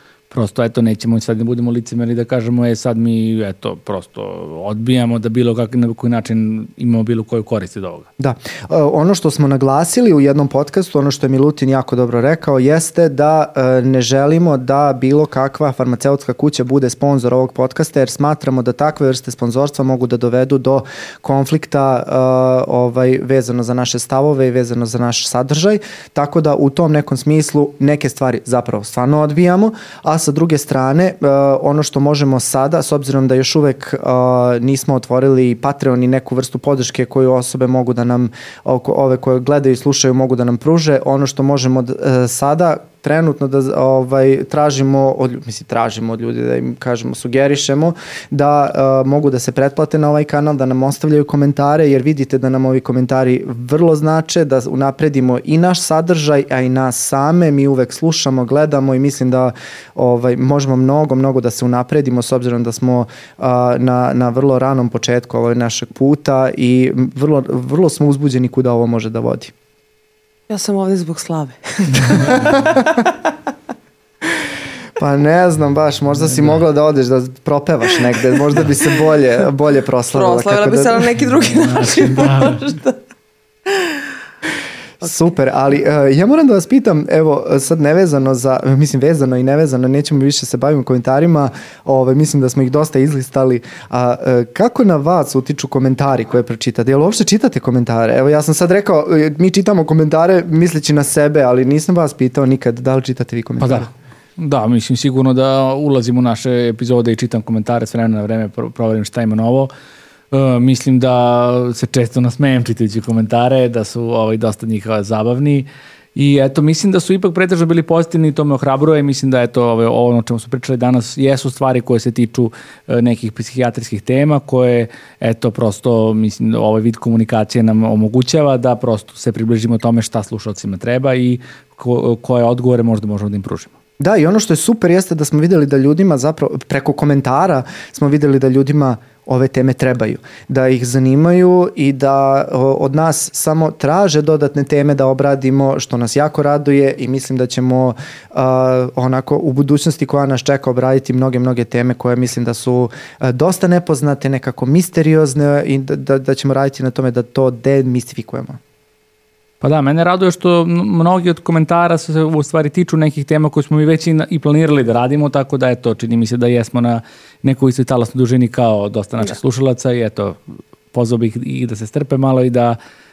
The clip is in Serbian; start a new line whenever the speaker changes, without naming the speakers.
prosto eto nećemo sad ne budemo licemeri da kažemo je sad mi eto prosto odbijamo da bilo kak, na koji način imamo bilo koju korist od ovoga.
Da. E, ono što smo naglasili u jednom podcastu, ono što je Milutin jako dobro rekao jeste da e, ne želimo da bilo kakva farmaceutska kuća bude sponsor ovog podcasta jer smatramo da takve vrste sponzorstva mogu da dovedu do konflikta e, ovaj vezano za naše stavove i vezano za naš sadržaj, tako da u tom nekom smislu neke stvari zapravo stvarno odbijamo, a sa druge strane, uh, ono što možemo sada, s obzirom da još uvek uh, nismo otvorili Patreon i neku vrstu podrške koju osobe mogu da nam, ove koje gledaju i slušaju mogu da nam pruže, ono što možemo uh, sada trenutno da ovaj tražimo od mislim tražimo od ljudi da im kažemo sugerišemo da uh, mogu da se pretplate na ovaj kanal, da nam ostavljaju komentare jer vidite da nam ovi komentari vrlo znače da unapredimo i naš sadržaj, a i nas same, mi uvek slušamo, gledamo i mislim da ovaj možemo mnogo mnogo da se unapredimo s obzirom da smo uh, na na vrlo ranom početku ovog našeg puta i vrlo vrlo smo uzbuđeni kuda ovo može da vodi.
Ja sam ovde zbog slave.
Pa ne znam baš, možda si mogla da odeš da propevaš negde, možda bi se bolje, bolje proslavila.
Proslavila bi
da...
se na neki drugi način da.
Super, ali uh, ja moram da vas pitam, evo sad nevezano za, mislim vezano i nevezano, nećemo više se bavimo komentarima, ove, mislim da smo ih dosta izlistali, a uh, kako na vas utiču komentari koje pročitate? Jel uopšte čitate komentare? Evo ja sam sad rekao, e, mi čitamo komentare misleći na sebe, ali nisam vas pitao nikad da li čitate vi komentare.
Pa da. Da, mislim sigurno da ulazim u naše epizode i čitam komentare s vremena na vreme, proverim šta ima novo. Uh, Uh, mislim da se često nasmejem čitajući komentare, da su ovaj, dosta njih zabavni i eto, mislim da su ipak pretežno bili pozitivni i to me ohrabruje mislim da eto, ove, ovo o čemu smo pričali danas jesu stvari koje se tiču uh, nekih psihijatrijskih tema koje eto, prosto, mislim, ovaj vid komunikacije nam omogućava da prosto se približimo tome šta slušalcima treba i ko, koje odgovore možda možemo da im pružimo.
Da, i ono što je super jeste da smo videli da ljudima zapravo, preko komentara smo videli da ljudima ove teme trebaju, da ih zanimaju i da od nas samo traže dodatne teme da obradimo, što nas jako raduje i mislim da ćemo uh, onako u budućnosti koja nas čeka obraditi mnoge, mnoge teme koje mislim da su uh, dosta nepoznate, nekako misteriozne i da, da, da ćemo raditi na tome da to demistifikujemo.
Pa da, mene raduje što mnogi od komentara se u stvari tiču nekih tema koje smo mi već i, i planirali da radimo, tako da eto, čini mi se da jesmo na nekoj istoj talasnoj dužini kao dosta naših da. slušalaca i eto, pozvao bih i da se strpe malo i da